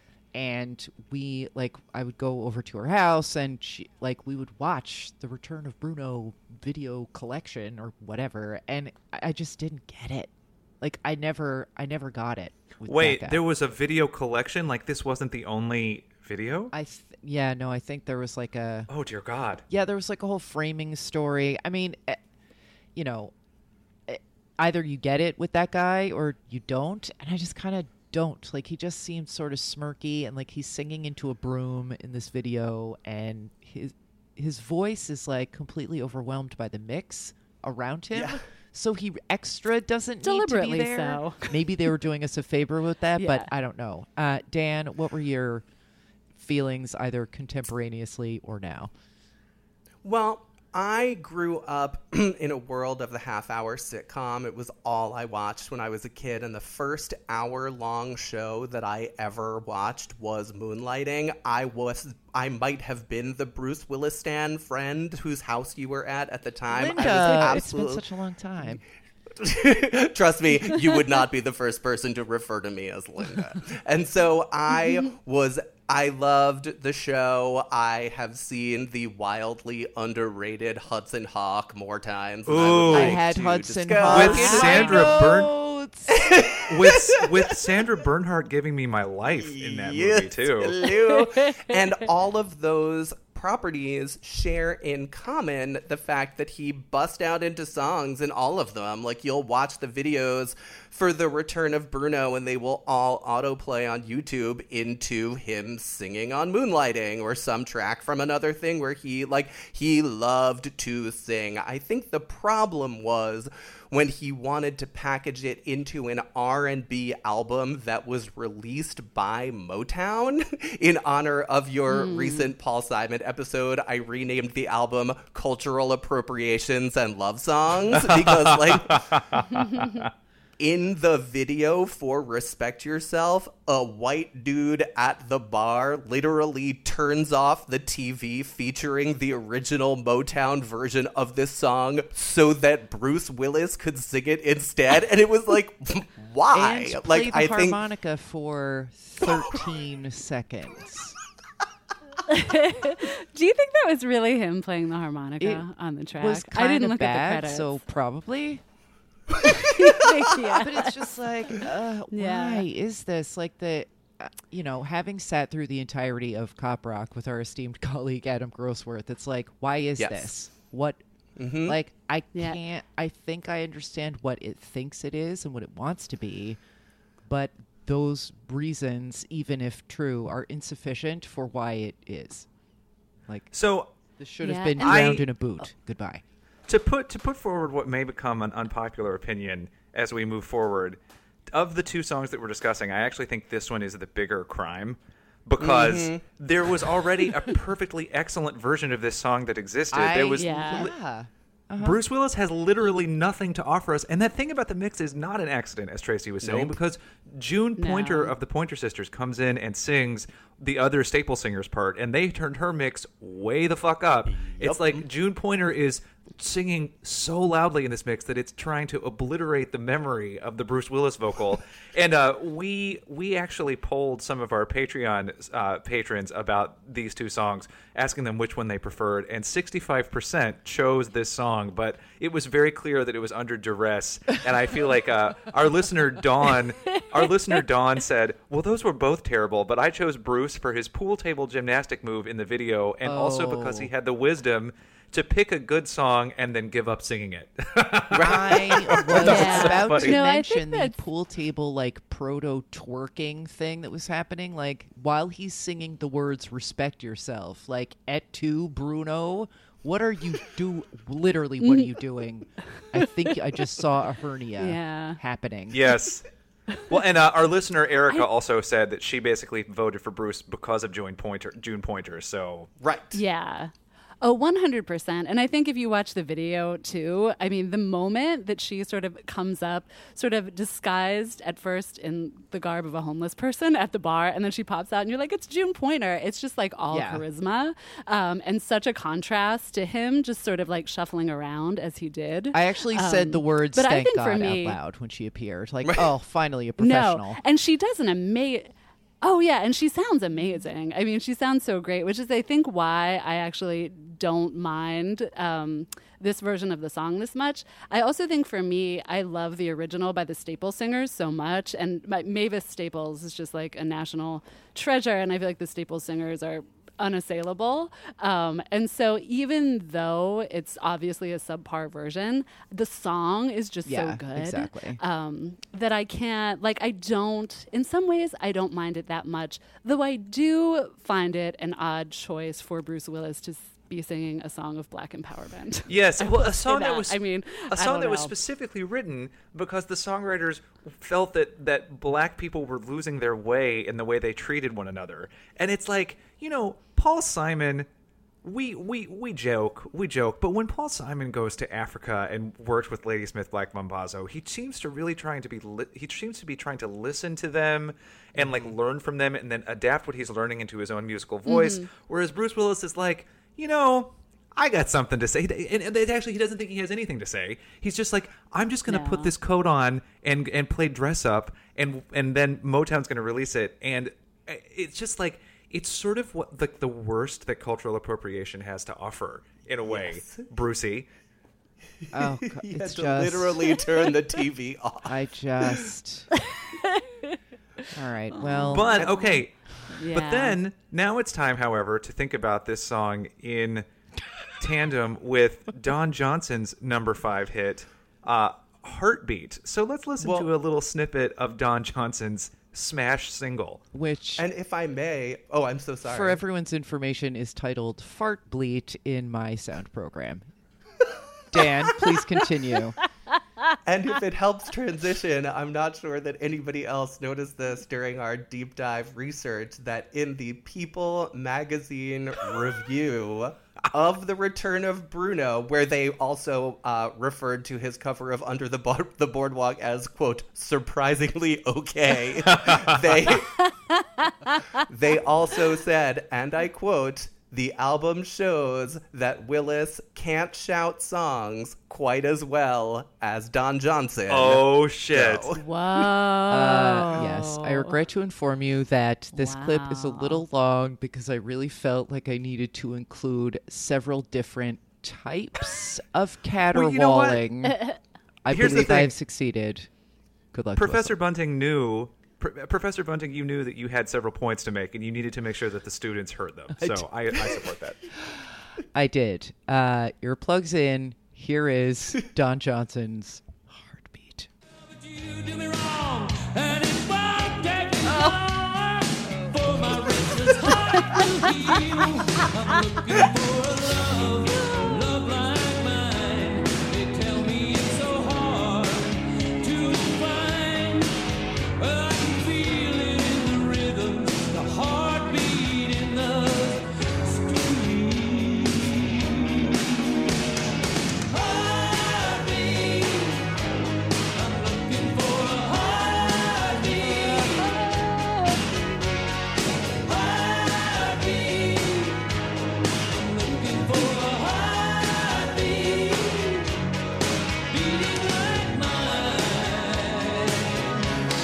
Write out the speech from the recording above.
and we like I would go over to her house and she like we would watch the Return of Bruno video collection or whatever and I just didn't get it. Like I never I never got it. Wait, guy. there was a video collection. Like this wasn't the only video. I th- yeah, no, I think there was like a Oh dear God! yeah, there was like a whole framing story. I mean, eh, you know, eh, either you get it with that guy or you don't, and I just kind of don't. Like he just seemed sort of smirky and like he's singing into a broom in this video and his his voice is like completely overwhelmed by the mix around him. Yeah. So he extra doesn't Deliberately need to be there. so. Maybe they were doing us a favor with that, Yeah. but I don't know. Uh, Dan, what were your feelings either contemporaneously or now? Well, I grew up in a world of the half hour sitcom. It was all I watched when I was a kid. And the first hour long show that I ever watched was Moonlighting. I was, I might have been the Bruce Willis Stan friend whose house you were at at the time. Linda, I was it's been such a long time. Trust me, you would not be the first person to refer to me as Linda. And so I was. I loved the show. I have seen the wildly underrated Hudson Hawk more times. Than I, would Ooh. like I had to Hudson discuss. Hawk With Sandra Bern- with with Sandra Bernhard giving me my life in that movie too. and all of those properties share in common the fact that he bust out into songs in all of them. Like you'll watch the videos for the return of Bruno and they will all autoplay on YouTube into him singing on Moonlighting or some track from another thing where he like he loved to sing. I think the problem was when he wanted to package it into an R&B album that was released by Motown in honor of your hmm. recent Paul Simon episode I renamed the album Cultural Appropriations and Love Songs because like in the video for Respect Yourself, a white dude at the bar literally turns off the TV featuring the original Motown version of this song so that Bruce Willis could sing it instead. And it was like, why? and like, play the I think. harmonica for 13 seconds. Do you think that was really him playing the harmonica It on the track? was I didn't of look bad, at the credits. so probably. yeah. But it's just like, uh, Yeah. why is this like the? uh, You know, having sat through the entirety of Cop Rock with our esteemed colleague Adam Grossworth, it's like, why is Yes. this? What? Mm-hmm. Like, I Yeah. can't. I think I understand what it thinks it is and what it wants to be, but those reasons, even if true, are insufficient for why it is. Like, So this should Yeah, have been and- drowned I- in a boot. Goodbye. To put to put forward what may become an unpopular opinion as we move forward of the two songs that we're discussing i actually think this one is the bigger crime because Mm-hmm. there was already a perfectly excellent version of this song that existed there was Yeah. li- yeah. Bruce Willis has literally nothing to offer us, and that thing about the mix is not an accident, as Tracy was saying, Nope. because June Pointer No. of the Pointer Sisters comes in and sings the other Staple Singers part, and they turned her mix way the fuck up. It's like June Pointer is singing so loudly in this mix that it's trying to obliterate the memory of the Bruce Willis vocal. and uh, we we actually polled some of our Patreon uh, patrons about these two songs, asking them which one they preferred, and 65% chose this song, but it was very clear that it was under duress. And I feel like uh, our listener Dawn, our listener Dawn said, "Well, those were both terrible, but I chose Bruce for his pool table gymnastic move in the video, and also because he Oh. had the wisdom." To pick a good song and then give up singing it. right. was Yeah. about funny. to No, mention the pool table like proto twerking thing that was happening. Like while he's singing the words "respect yourself," like et tu, Bruno. What are you do? Literally, what are you doing? I think I just saw a hernia Yeah. happening. yes. Well, and uh, our listener Erica also said that she basically voted for Bruce because of June Pointer. June Pointer. So Right. Yeah. Oh, 100%. And I think if you watch the video too, I mean, the moment that she sort of comes up, sort of disguised at first in the garb of a homeless person at the bar, and then she pops out and you're like, it's June Pointer. It's just like all Yeah. charisma um, and such a contrast to him just sort of like shuffling around as he did. I actually said Um, the words but I "thank think God" for me- out loud when she appeared. Like, oh, finally a professional. No, and she does an amazing. Oh yeah, and she sounds amazing. I mean, she sounds so great, which is I think why I actually don't mind um, this version of the song this much. I also think for me, I love the original by the Staples Singers so much, and my, Mavis Staples is just like a national treasure, and I feel like the Staples Singers are unassailable. Um, and so even though it's obviously a subpar version, the song is just Yeah, so good exactly. um, that I can't like I don't in some ways I don't mind it that much though I do find it an odd choice for Bruce Willis to be singing a song of black empowerment. Yes, well, a song that that. was I mean, a song that was specifically written because the songwriters felt that that black people were losing their way in the way they treated one another. And it's like, you know, Paul Simon we we we joke, we joke, but when Paul Simon goes to Africa and works with Ladysmith Black Mambazo, he seems to really trying to be li- he seems to be trying to listen to them and like mm-hmm. learn from them and then adapt what he's learning into his own musical voice. Mm-hmm. Whereas Bruce Willis is like, you know, I got something to say. And, and actually, he doesn't think he has anything to say. He's just like, I'm just going to put this coat on and and play dress up, and and then Motown's going to release it. And it's just like it's sort of what like the worst that cultural appropriation has to offer in a way, Brucey. Oh, God, He had to just. literally turn the TV off. I just. All right. Well, But okay, Yeah. but then now it's time, however, to think about this song in tandem with Don Johnson's number five hit, uh, "Heartbeat." So let's listen Well- to a little snippet of Don Johnson's smash single. which, And if I may, oh, I'm so sorry. for everyone's information, is titled "Fart Bleat" in my sound program. Dan, please continue. And if it helps transition, I'm not sure that anybody else noticed this during our deep dive research that in the People magazine review of The Return of Bruno, where they also uh, referred to his cover of Under the, Bo- the Boardwalk as, quote, surprisingly okay, they, they also said, and I quote, the album shows that Willis can't shout songs quite as well as Don Johnson. Oh shit! So- Whoa. Uh, yes, I regret to inform you that this clip is a little long because I really felt like I needed to include several different types of Well, you know what? I Here's the believe I have succeeded. Good luck, to us Professor. Bunting knew. Pr- Professor Bunting, you knew that you had several points to make, and you needed to make sure that the students heard them. So I, I support that. I did. Uh, plugs in. Here is Don Johnson's heartbeat. You